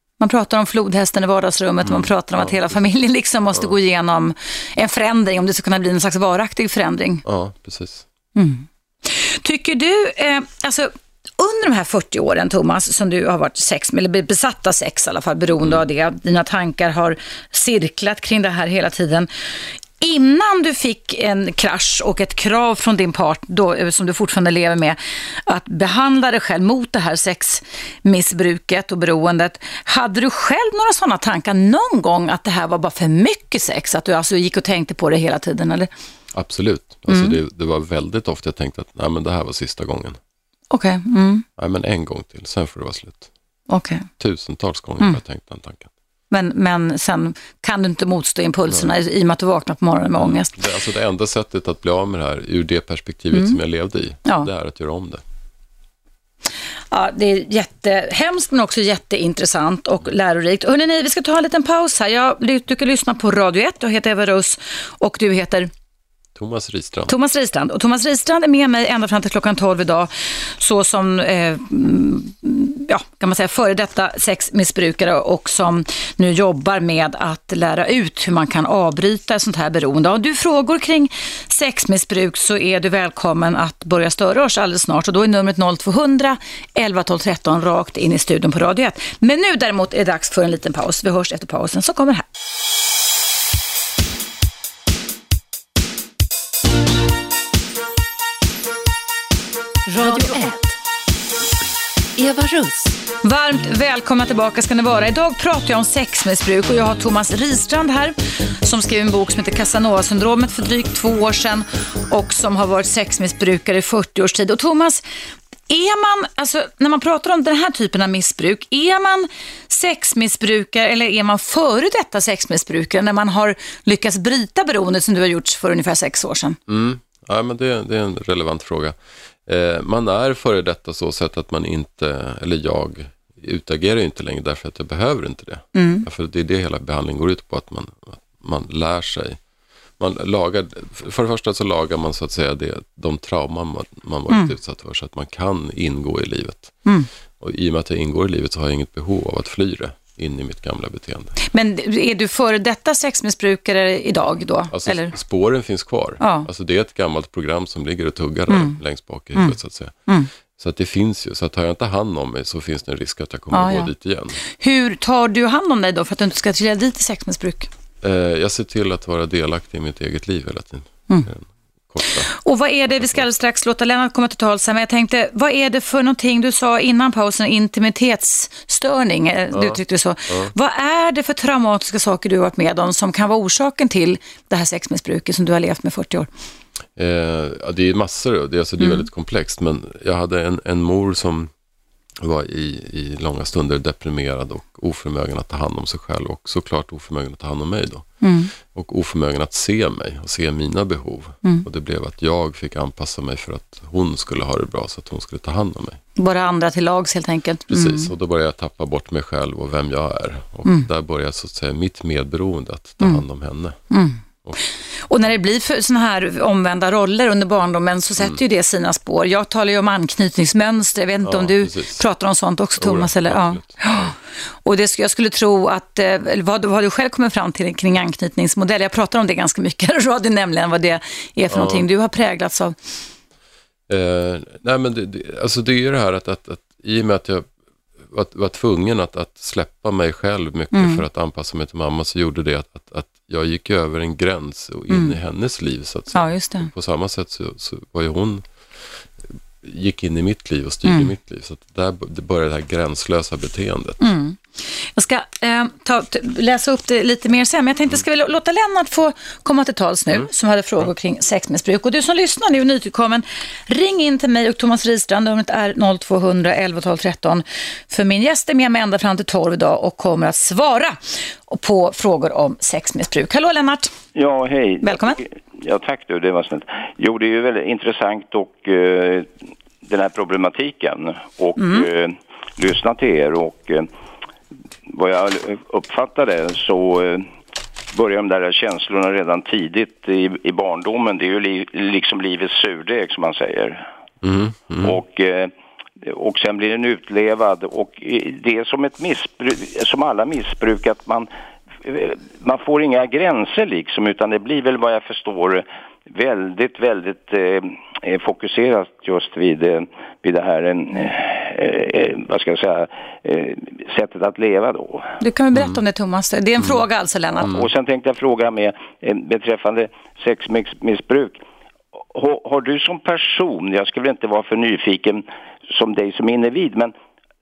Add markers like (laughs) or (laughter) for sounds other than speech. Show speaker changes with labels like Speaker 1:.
Speaker 1: Man pratar om flodhästen i vardagsrummet mm. man pratar om ja, att hela familjen liksom måste ja. gå igenom en förändring om det ska kunna bli en slags varaktig förändring.
Speaker 2: Ja, precis.
Speaker 1: Mm. Tycker du, eh, alltså under de här 40 åren, Thomas, som du har varit sex, eller besatt av sex i alla fall, beroende mm. av det, dina tankar har cirklat kring det här hela tiden. Innan du fick en krasch och ett krav från din part, då, eh, som du fortfarande lever med, att behandla dig själv mot det här sexmissbruket och beroendet. Hade du själv några sådana tankar någon gång att det här var bara för mycket sex? Att du alltså gick och tänkte på det hela tiden? Eller?
Speaker 2: Absolut. Alltså mm. det, det, var väldigt ofta jag tänkte att nej, men det här var sista gången.
Speaker 1: Okej. Okay. Mm.
Speaker 2: Nej, men en gång till, sen får det vara slut.
Speaker 1: Okay.
Speaker 2: Tusentals gånger mm. har jag tänkt den tanken.
Speaker 1: Men, men sen kan du inte motstå impulserna Nej. i och med att du vaknar på morgonen med ångest.
Speaker 2: Det, alltså det enda sättet att bli av med det här, ur det perspektivet mm. som jag levde i, ja. det är att göra om det.
Speaker 1: Ja, det är jättehemskt men också jätteintressant och lärorikt. Hörrni, vi ska ta en liten paus här. Jag, du kan lyssna på Radio 1. Jag heter Eva Russ och du heter?
Speaker 2: Thomas Ristrand.
Speaker 1: Thomas Ristrand. Och Thomas Ristrand är med mig ända fram till klockan 12 idag, så som eh, mm, ja, kan man säga, före detta sexmissbrukare och som nu jobbar med att lära ut hur man kan avbryta ett sånt här beroende. Har du frågor kring sexmissbruk så är du välkommen att börja störa oss alldeles snart och då är numret 0200 11 12 13 rakt in i studion på Radio 1. Men nu däremot är det dags för en liten paus. Vi hörs efter pausen som kommer här. Eva Russ. Varmt välkomna tillbaka ska ni vara. Idag pratar jag om sexmissbruk och jag har Thomas Ristrand här som skrev en bok som heter Casanova-syndromet för drygt två år sedan och som har varit sexmissbrukare i 40 års tid. Och Thomas, är man, alltså, när man pratar om den här typen av missbruk, är man sexmissbrukare eller är man före detta sexmissbrukare när man har lyckats bryta beroendet som du har gjort för ungefär sex år sedan?
Speaker 2: Mm. Ja, men det, det är en relevant fråga. Eh, man är före detta så sätt att man inte, eller jag, utagerar inte längre därför att jag behöver inte det. Mm. För det är det hela behandlingen går ut på, att man, man lär sig. Man lagar, för det första så lagar man så att säga det, de trauman man, man varit mm. utsatt för så att man kan ingå i livet. Mm. Och i och med att jag ingår i livet så har jag inget behov av att fly det in i mitt gamla beteende.
Speaker 1: Men är du före detta sexmissbrukare idag då?
Speaker 2: Alltså, eller? Spåren finns kvar. Ja. Alltså, det är ett gammalt program som ligger och tuggar där mm. längst bak i huvudet mm. så att säga. Mm. Så att det finns ju, så att tar jag inte hand om mig så finns det en risk att jag kommer ja, att gå ja. dit igen.
Speaker 1: Hur tar du hand om dig då för att du inte ska trilla dit i sexmissbruk?
Speaker 2: Eh, jag ser till att vara delaktig i mitt eget liv hela tiden. Mm.
Speaker 1: Korta. Och vad är det, vi ska strax låta Lennart komma till tals men jag tänkte, vad är det för någonting du sa innan pausen, intimitetsstörning, eh, ja. du tyckte så. Ja. Vad är det för traumatiska saker du har varit med om som kan vara orsaken till det här sexmissbruket som du har levt med 40 år?
Speaker 2: Eh, ja, det är massor, det, alltså, det är mm. väldigt komplext, men jag hade en, en mor som var i, i långa stunder deprimerad och oförmögen att ta hand om sig själv och såklart oförmögen att ta hand om mig då. Mm. Och oförmögen att se mig och se mina behov. Mm. Och det blev att jag fick anpassa mig för att hon skulle ha det bra så att hon skulle ta hand om mig.
Speaker 1: Bara andra till lags helt enkelt.
Speaker 2: Precis, mm. och då började jag tappa bort mig själv och vem jag är. Och mm. där började så att säga mitt medberoende att ta mm. hand om henne.
Speaker 1: Och när det blir såna här omvända roller under barndomen så sätter mm. ju det sina spår. Jag talar ju om anknytningsmönster, jag vet inte ja, om du precis. pratar om sånt också Thomas? Eller? Ja. (gasps) Och det, jag skulle tro att, eh, vad, vad du själv kommit fram till kring anknytningsmodell? Jag pratar om det ganska mycket (laughs) i nämligen, vad det är för ja. någonting du har präglats av.
Speaker 2: Eh, nej men det, det, alltså det är ju det här att, att, att i och med att jag var, var tvungen att, att släppa mig själv mycket mm. för att anpassa mig till mamma så gjorde det att, att, att jag gick över en gräns och in mm. i hennes liv. Så att säga.
Speaker 1: Ja.
Speaker 2: På samma sätt så, så var ju hon gick in i mitt liv och styrde mm. mitt liv. Så där började det här gränslösa beteendet.
Speaker 1: Mm. Jag ska eh, ta, läsa upp det lite mer sen, men jag tänkte, ska vi låta Lennart få komma till tals nu, mm. som hade frågor kring sexmissbruk. Och du som lyssnar nu, nytillkommen, ring in till mig och Thomas Ristrand, numret är 0200 11 12 13. För min gäst är med mig ända fram till 12 idag och kommer att svara på frågor om sexmissbruk. Hallå Lennart!
Speaker 3: Ja, hej.
Speaker 1: Välkommen.
Speaker 3: Ja, tack du, det var snällt. Jo, det är ju väldigt intressant och uh, den här problematiken och mm. uh, lyssna till er och uh, vad jag uppfattade så uh, börjar de där känslorna redan tidigt i, i barndomen. Det är ju li, liksom livets surdeg som man säger. Mm. Mm. Och, och sen blir den utlevad och det är som ett missbruk, som alla missbruk att man man får inga gränser liksom utan det blir väl vad jag förstår väldigt, väldigt eh, fokuserat just vid, eh, vid det här eh, vad ska jag säga, eh, sättet att leva då.
Speaker 1: Du kan väl berätta om det Thomas? Det är en fråga alltså Lennart.
Speaker 3: Och sen tänkte jag fråga med eh, beträffande sexmissbruk. Har, har du som person, jag skulle inte vara för nyfiken som dig som individ, men